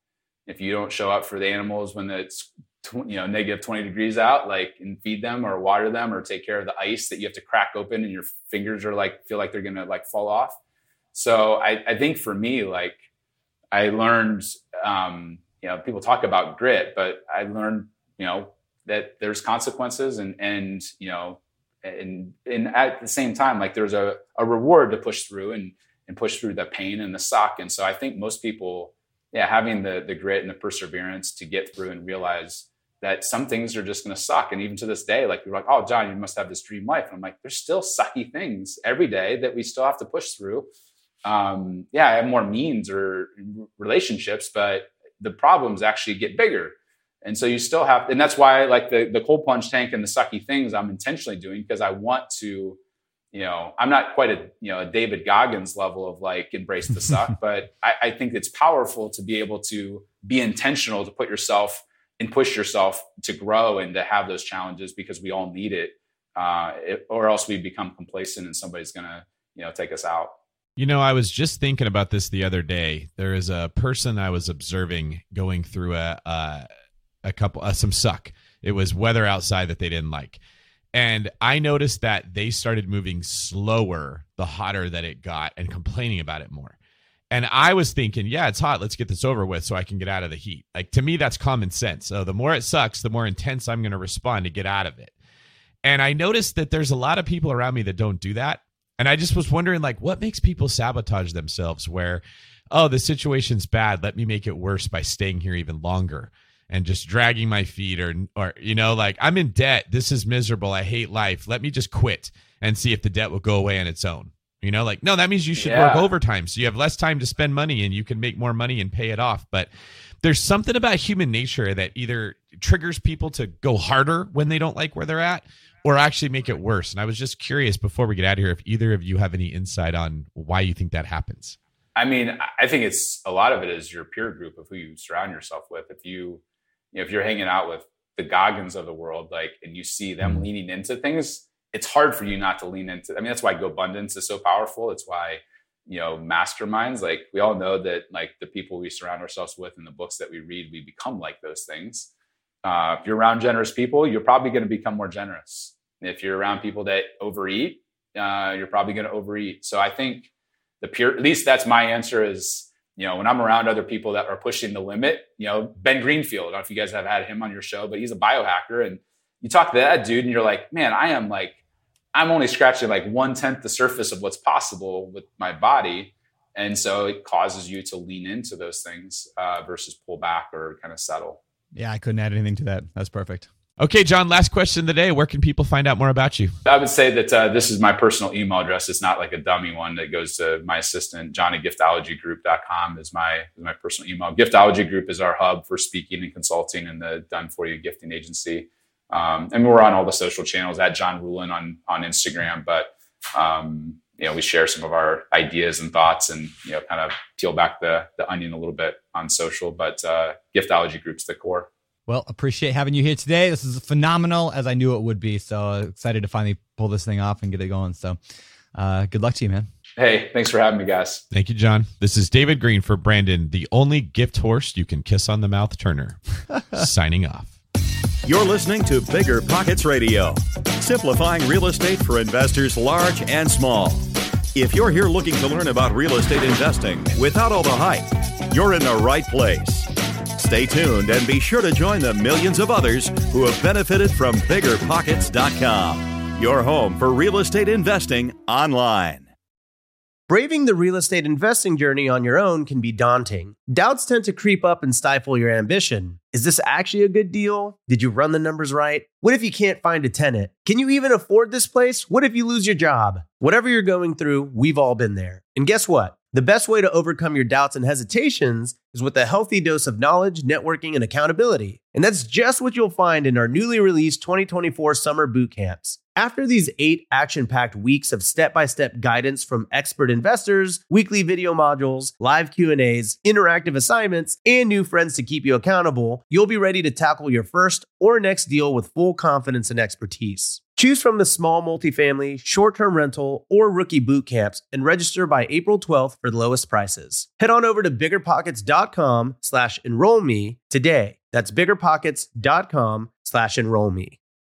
If you don't show up for the animals when it's tw- you know negative 20 degrees out, like and feed them or water them or take care of the ice that you have to crack open and your fingers are like feel like they're gonna like fall off. So I, I think for me, like I learned, um, you know, people talk about grit, but I learned, you know, that there's consequences and and you know, and and at the same time, like there's a, a reward to push through and and push through the pain and the suck. And so I think most people, yeah, having the the grit and the perseverance to get through and realize that some things are just going to suck. And even to this day, like you're like, oh, John, you must have this dream life. And I'm like, there's still sucky things every day that we still have to push through. Um, yeah, I have more means or relationships, but the problems actually get bigger. And so you still have, and that's why like the, the cold plunge tank and the sucky things I'm intentionally doing because I want to, you know, I'm not quite a, you know, a David Goggins level of like embrace the suck, but I, I think it's powerful to be able to be intentional to put yourself and push yourself to grow and to have those challenges because we all need it. Uh, it or else we become complacent and somebody's to, you know, take us out. You know, I was just thinking about this the other day. There is a person I was observing going through a a, a couple uh, some suck. It was weather outside that they didn't like. And I noticed that they started moving slower the hotter that it got and complaining about it more. And I was thinking, yeah, it's hot. Let's get this over with so I can get out of the heat. Like to me, that's common sense. So the more it sucks, the more intense I'm going to respond to get out of it. And I noticed that there's a lot of people around me that don't do that. And I just was wondering, like, what makes people sabotage themselves where, oh, the situation's bad. Let me make it worse by staying here even longer and just dragging my feet or, or, you know, like, I'm in debt. This is miserable. I hate life. Let me just quit and see if the debt will go away on its own. You know, like, no, that means you should work overtime so you have less time to spend money and you can make more money and pay it off. But there's something about human nature that either triggers people to go harder when they don't like where they're at or actually make it worse. And I was just curious before we get out of here if either of you have any insight on why you think that happens. I mean, I think it's a lot of it is your peer group of who you surround yourself with. If you, you know, if you're hanging out with the Goggins of the world, like, and you see them Mhm. leaning into things, it's hard for you not to lean into. I mean, that's why GoBundance is so powerful. It's why, you know, masterminds. Like we all know that, like the people we surround ourselves with and the books that we read, we become like those things. Uh, if you're around generous people, you're probably going to become more generous. If you're around people that overeat, uh, you're probably going to overeat. So I think the pure, at least that's my answer is, you know, when I'm around other people that are pushing the limit, you know, Ben Greenfield, I don't know if you guys have had him on your show, but he's a biohacker. And you talk to that dude and you're like, man, I am like, I'm only scratching like one tenth the surface of what's possible with my body. And so it causes you to lean into those things uh, versus pull back or kind of settle. Yeah, I couldn't add anything to that. That's perfect. Okay, John, last question of the day. Where can people find out more about you? I would say that uh, this is my personal email address. It's not like a dummy one that goes to my assistant. Johnny giftologygroup.com is my, is my personal email. Giftology Group is our hub for speaking and consulting and the done for you gifting agency. Um, and we're on all the social channels at John Ruhlin on, on Instagram. But, um, you know, we share some of our ideas and thoughts and, you know, kind of peel back the, the onion a little bit on social. But uh, Giftology Group's the core. Well, appreciate having you here today. This is phenomenal, as I knew it would be. So excited to finally pull this thing off and get it going. So, uh, good luck to you, man. Hey, thanks for having me, guys. Thank you, John. This is David Greene for Brandon, the only gift horse you can kiss on the mouth turner. Signing off. You're listening to Bigger Pockets Radio, simplifying real estate for investors large and small. If you're here looking to learn about real estate investing without all the hype, you're in the right place. Stay tuned and be sure to join the millions of others who have benefited from biggerpockets.com, your home for real estate investing online. Braving the real estate investing journey on your own can be daunting. Doubts tend to creep up and stifle your ambition. Is this actually a good deal? Did you run the numbers right? What if you can't find a tenant? Can you even afford this place? What if you lose your job? Whatever you're going through, we've all been there. And guess what? The best way to overcome your doubts and hesitations is with a healthy dose of knowledge, networking, and accountability. And that's just what you'll find in our newly released 2024 summer boot camps. After these eight action packed weeks of step by step guidance from expert investors, weekly video modules, live Q&As, interactive assignments, and new friends to keep you accountable, you'll be ready to tackle your first or next deal with full confidence and expertise. Choose from the small multifamily, short term rental, or rookie boot camps and register by April 12th for the lowest prices. Head on over to biggerpockets.com slash enroll me today. That's biggerpockets.com slash enroll me.